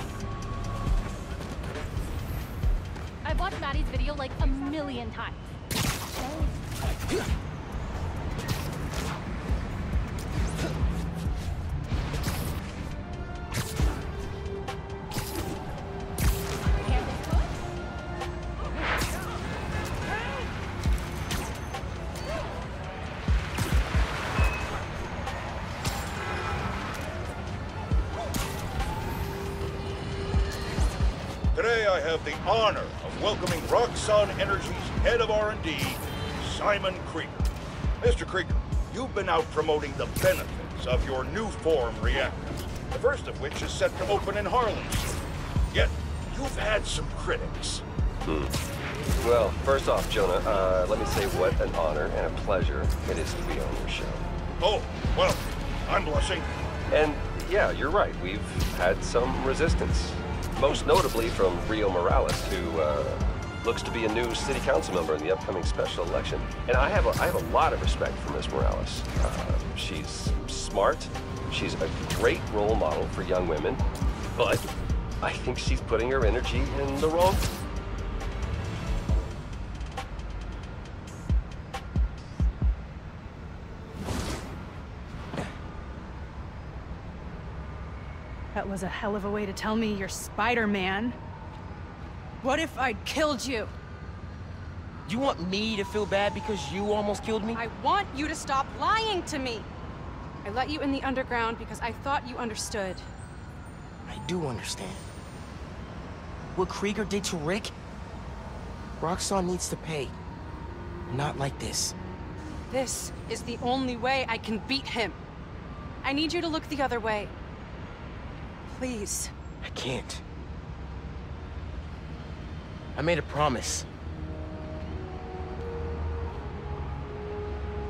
I've watched Maddie's video like a million times. Have the honor of welcoming Roxxon Energy's head of R&D, Simon Krieger. Mr. Krieger, you've been out promoting the benefits of your Nuform reactor, the first of which is set to open in Harlem. Yet, you've had some critics. Hmm. Well, first off, Jonah, uh, let me say what an honor and a pleasure it is to be on your show. Oh, well, I'm blushing. And yeah, you're right. We've had some resistance, most notably from Rio Morales, who uh, looks to be a new city council member in the upcoming special election. And I have a, I have a lot of respect for Ms. Morales. Uh, she's smart. She's a great role model for young women, but I think she's putting her energy in the wrong. Was a hell of a way to tell me you're Spider-Man. What if I'd killed you? You want me to feel bad because you almost killed me? I want you to stop lying to me. I let you in the underground because I thought you understood. I do understand. What Krieger did to Rick? Roxxon needs to pay. Not like this. This is the only way I can beat him. I need you to look the other way. Please. I can't. I made a promise.